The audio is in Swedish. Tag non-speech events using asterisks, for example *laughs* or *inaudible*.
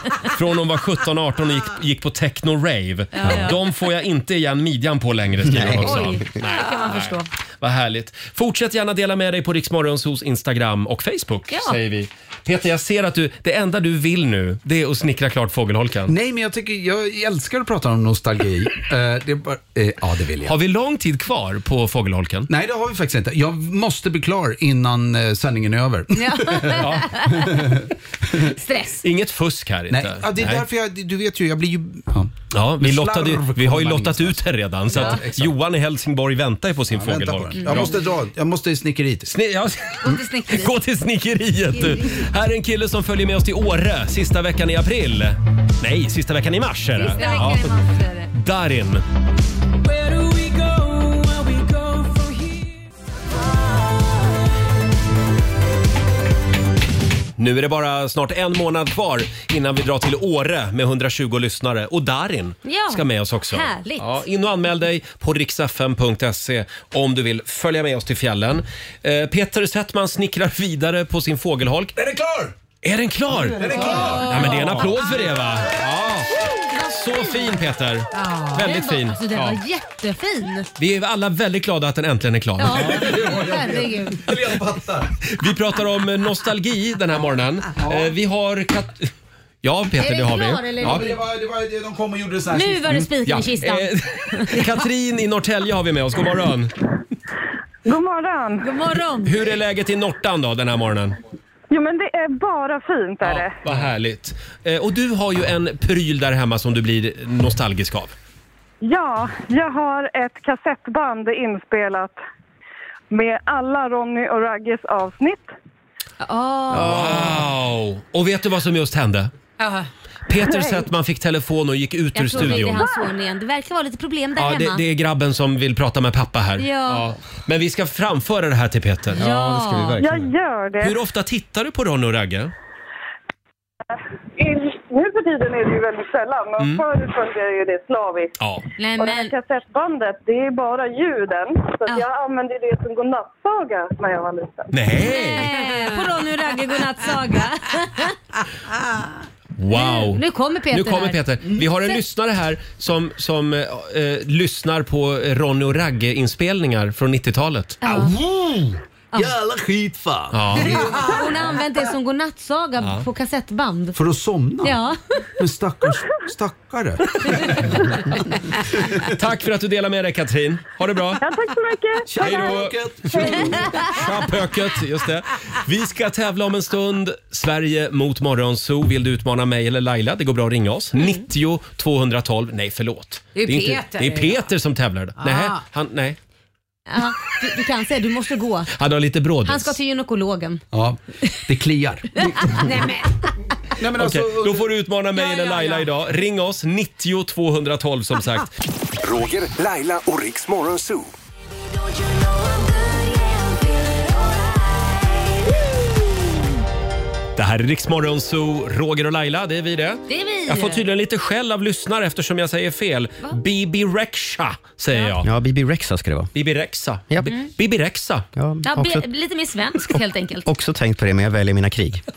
Från hon var 17-18 och gick, gick på techno-rave. Ja, ja. De får jag inte igen midjan på längre skriver hon också. Oj, det kan man förstå. Vad härligt. Fortsätt gärna dela med dig på Riksmorgonsos Instagram och Facebook Ja. säger vi. Peter, jag ser att du, det enda du vill nu det är att snickra klart fågelholken. Nej, men jag, tycker, jag älskar att prata *laughs* om nostalgi. Eh, det är bara, eh, ja, det vill jag. Har vi lång tid kvar på fågelholken? Nej, det har vi faktiskt inte. Jag måste bli klar innan eh, sändningen är över. *laughs* Ja. Stress. Inget fusk här inte. Nej, ja, det är Nej. därför jag, du vet ju, jag blir ju... Ja, Ja, vi, Med lottade, slarv vi kommer har ju man lottat ut här redan så Ja, att exakt. Johan i Helsingborg väntar ju på sin vänta på fågelholk. den. jag måste dra, jag måste snickeriet. Sni- ja. Gå till snickeriet du. Här är en kille som följer med oss till Åre sista veckan i april. Nej, sista veckan i mars är det. Sista veckan Ja. i mars är det. Darin. Where do we go when we go from here? Nu är det bara snart en månad kvar innan vi drar till Åre med 120 lyssnare. Och Darin Ja. ska med oss också. Härligt. Ja, in och anmäl dig på riksfm.se om du vill följa med oss till fjällen. Eh, Peter Settman snickrar vidare på sin fågelholk. Är den klar? Är den klar? Är den klar? Ja, men det är en applåd för det va? Ja. Så fin Peter. Ja. Väldigt Den fin. var, alltså, den Ja. var jättefin. Vi är alla väldigt glada att den äntligen är klar. Ja, herregud. Vi pratar om nostalgi den här morgonen. Eh, Vi har kat... Ja, Är Peter, den det har vi. klar eller Ja. är det var, det var, det de kom och gjorde så här. Nu var det spiken Ja. i kistan. Eh, *laughs* Katrin i Norrtälje har vi med oss. God morgon. God morgon. God morgon. Hur är läget i Nortan då den här morgonen? Jo men det är bara fint är det. Vad härligt. Eh, Och du har ju en pryl där hemma som du blir nostalgisk av. Ja, jag har ett kassettband inspelat med alla Ronny och Ragges avsnitt. Ah. Wow! Och vet du vad som just hände? Peter Nej. Settman fick telefon och gick ut ur Jag tror vi är studion. hans son igen. Det verkar vara lite problem där Ja, det, hemma. det är grabben som vill prata med pappa här. Ja. Men vi ska framföra det här till Peter. Ja, det ska vi verkligen. Jag gör det. Hur ofta tittar du på Ronny och Ragge? I- Nu för tiden är det ju väldigt sällan, men Mm. förr följde jag ju det slaviskt. Ja. Och det här kassettbandet, det är bara ljuden. Så att jag använde det som godnattsaga när jag var liten. Nej. På Ronny och Ragge godnattsaga. Wow! Nu kommer Peter Oh. Nu kommer här. Peter. Vi har en lyssnare här som, som eh, eh, lyssnar på Ronny och Ragge-inspelningar från 90-talet. Ja. Jävla skit fan! Ja. Hon har använt det som godnattsaga Ja. på kassettband. För att somna? Ja. Men stackars, stackare. Tack för att du delar med dig Katrin. Ha det bra. Ja, tack så mycket. Tja, hej då. Tja pöket, just det. Vi ska tävla om en stund. Sverige mot Morgonzoo. Vill du utmana mig eller Laila? Det går bra att ringa oss. 90 212. Nej, förlåt. Mm. Det är inte- Peter det är Peter som tävlar. Ah. Nej, han, nej, Ja, du, du kan säga du måste gå. han har lite brådis. Han ska till gynekologen. Ja, det kliar. *laughs* Nej, men. Nej, men alltså, Okej, då får du utmana mig eller Laila idag. Ring oss, 90 212 som sagt. Roger, Laila och Riks Morgonzoo. Det här är Riksmorgon Zoo, Roger och Laila, det är vi det. Det är vi. Jag får tydligen lite skäll av lyssnare eftersom jag säger fel. Bibi Rexha säger jag. Ja, Bibi Rexa ska det vara. Bibi Rexa. Bi- Bibi Rexa. Ja, Ja, också, be, lite mer svenskt helt enkelt. också tänkt på det, men jag väljer mina krig.